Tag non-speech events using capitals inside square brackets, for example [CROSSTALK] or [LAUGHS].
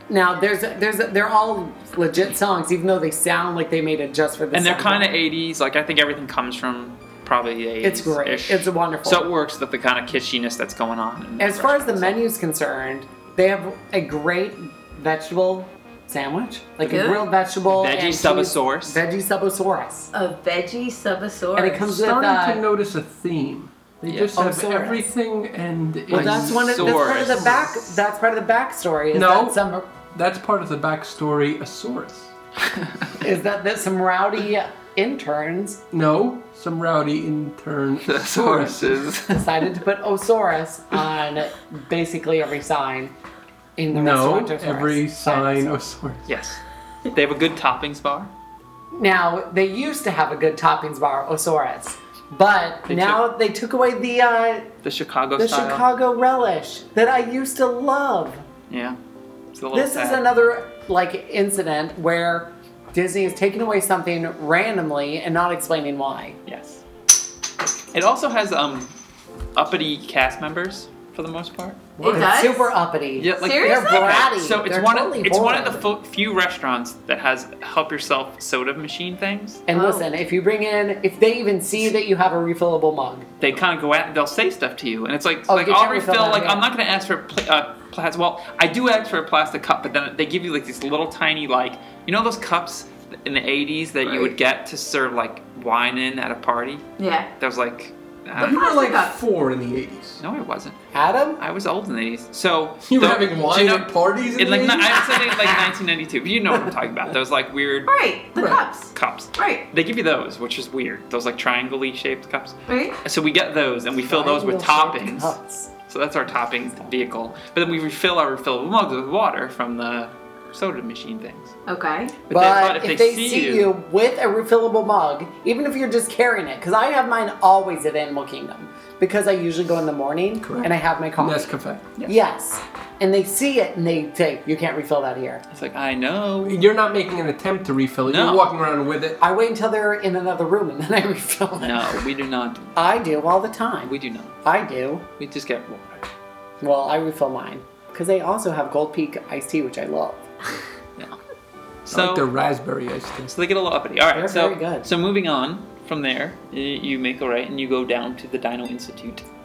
Now there's a, there's a, they're all legit songs, even though they sound like they made it just for this. and they're soundtrack. kind of 80s. Like I think everything comes from probably the 80s. It's great. It's wonderful. So it works that the kind of kitschiness that's going on. in As far as the restaurants. menu's concerned, they have a great vegetable sandwich, like Really? a grilled vegetable Veggie and cheese- subosaurus. Veggie subosaurus. A veggie subosaurus. And it comes with Starting uh, to notice a theme. They Yeah. just Oh, have sorry. everything, and Well, it's- that's one. Of, that's part of the Saurus. back. That's part of the backstory. Is No. that some? that's part of the backstory. A source. Is that that some rowdy interns No, some rowdy [LAUGHS] intern. the [LAUGHS] sources. decided to put Osaurus on basically every sign in the No, restaurant? every sign a source. yes. They have a good toppings bar. Now they used to have a good toppings bar, Osoras, but They now took- they took away the uh, The Chicago the style. Chicago relish that I used to love. Yeah. It's a little This is sad. another like incident where Disney is taking away something randomly and not explaining why. Yes. It also has um uppity cast members for the most part. It does? Super uppity. Yeah, like Seriously? They're bratty. So it's They're one totally of it's one of bored. the fo- few restaurants that has help yourself soda machine things. And Oh. listen, if you bring in, if they even see that you have a refillable mug, They kind of go at they'll say stuff to you, and it's like Oh, like get I'll your refill refill. now, Like yeah. I'm not gonna ask for pl- uh, plastic. Well, I do ask for a plastic cup, but then they give you like these little tiny like you know those cups in the '80s that you would Right. get to serve like wine in at a party. Yeah. That was like. I But don't you know. were like Plastic. four in the 80s. No, it wasn't. Adam, I was old in the 80s. So You were the- having wine you know- at parties in in the like ni- 80s? I was saying like 1992, but you know what I'm talking about. Those like [LAUGHS] weird Right. The Right. cups. cups. Right. They give you those, which is weird. Those like triangle-y shaped cups. Right. So we get those and we fill those with Triangle-shaped toppings. cups. So that's our topping vehicle. But then we refill our refillable mugs with water from the soda machine things. Okay. But, if, they, see you, with a refillable mug, even if you're just carrying it, because I have mine always at Animal Kingdom because I usually go in the morning Correct. and I have my coffee. Nescafe. Yes. And they see it and they say, you can't refill that here. it's like I know. You're not making an attempt to refill it. No. You're walking around with it. I wait until they're in another room and [LAUGHS] then I refill it. No, we do not. do- I do all the time. We do not. I do. We just get water. Well, I refill mine because they also have Gold Peak iced tea, which I love. No. I like the So, raspberry ice cream. so they get a little uppity. All right, They're so very good. so moving on from there, y- you make a right and you go down to the Dino Institute.